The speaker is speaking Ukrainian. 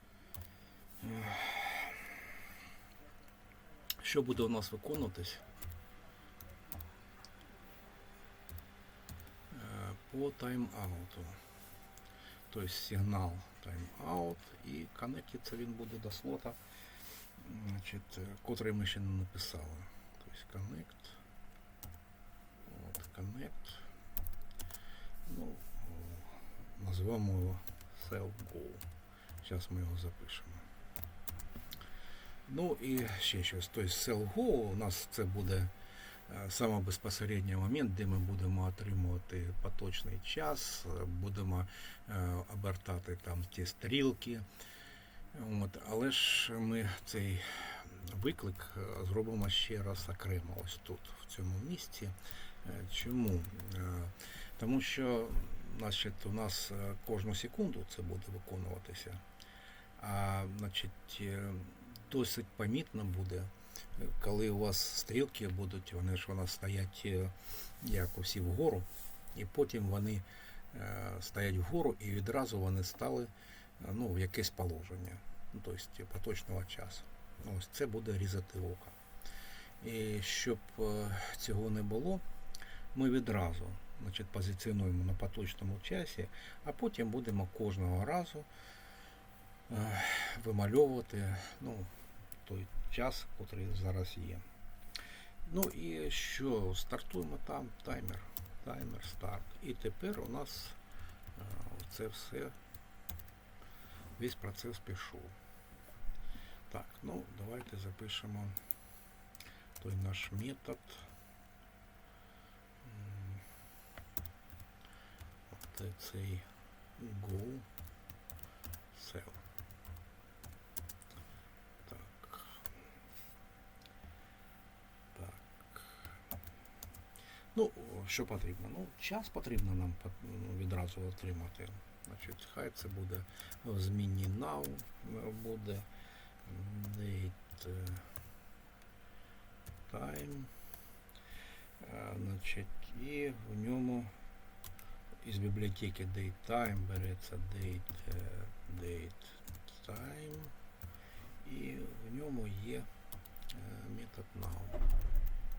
Що буде у нас виконуватись? По тайм-ауту. Тобто сигнал тайм-аут і коннектиться він буде до слота, значить, е, котрий ми ще не написали. Тобто connect. От, connect. Ну, о, назвемо його self goal. Зараз ми його запишемо. Ну і ще щось. Тобто self goal у нас це буде е, саме безпосередній момент, де ми будемо отримувати поточний час, е, будемо обертати там ті стрілки. От, але ж ми цей виклик е, зробимо ще раз окремо ось тут, в цьому місці. Е, Чому? Е, Тому що значить, у нас кожну секунду це буде виконуватися. А значить, досить помітно буде, коли у вас стрілки будуть, вони ж нас стоять як усі вгору, і потім вони стоять вгору і відразу вони стали ну, в якесь положення, ну, тобто поточного часу. Ось це буде різати око. І щоб е, цього не було, ми відразу значить, позиціонуємо на поточному часі, а потім будемо кожного разу е, вимальовувати ну, той час, який зараз є. Ну і що, стартуємо там таймер. Таймер старт. І тепер у нас е, це все, весь процесс пишу. Так, ну давайте запишем той наш метод. Оце цей go cell. Так. Так. Ну, що потрібно? Ну, час потрібно нам ну, відразу отримати. Значить, хай це буде в змінні now буде date е, time. Е, Значить, і в ньому із бібліотеки DateTime береться date, е, date time і в ньому є метод now.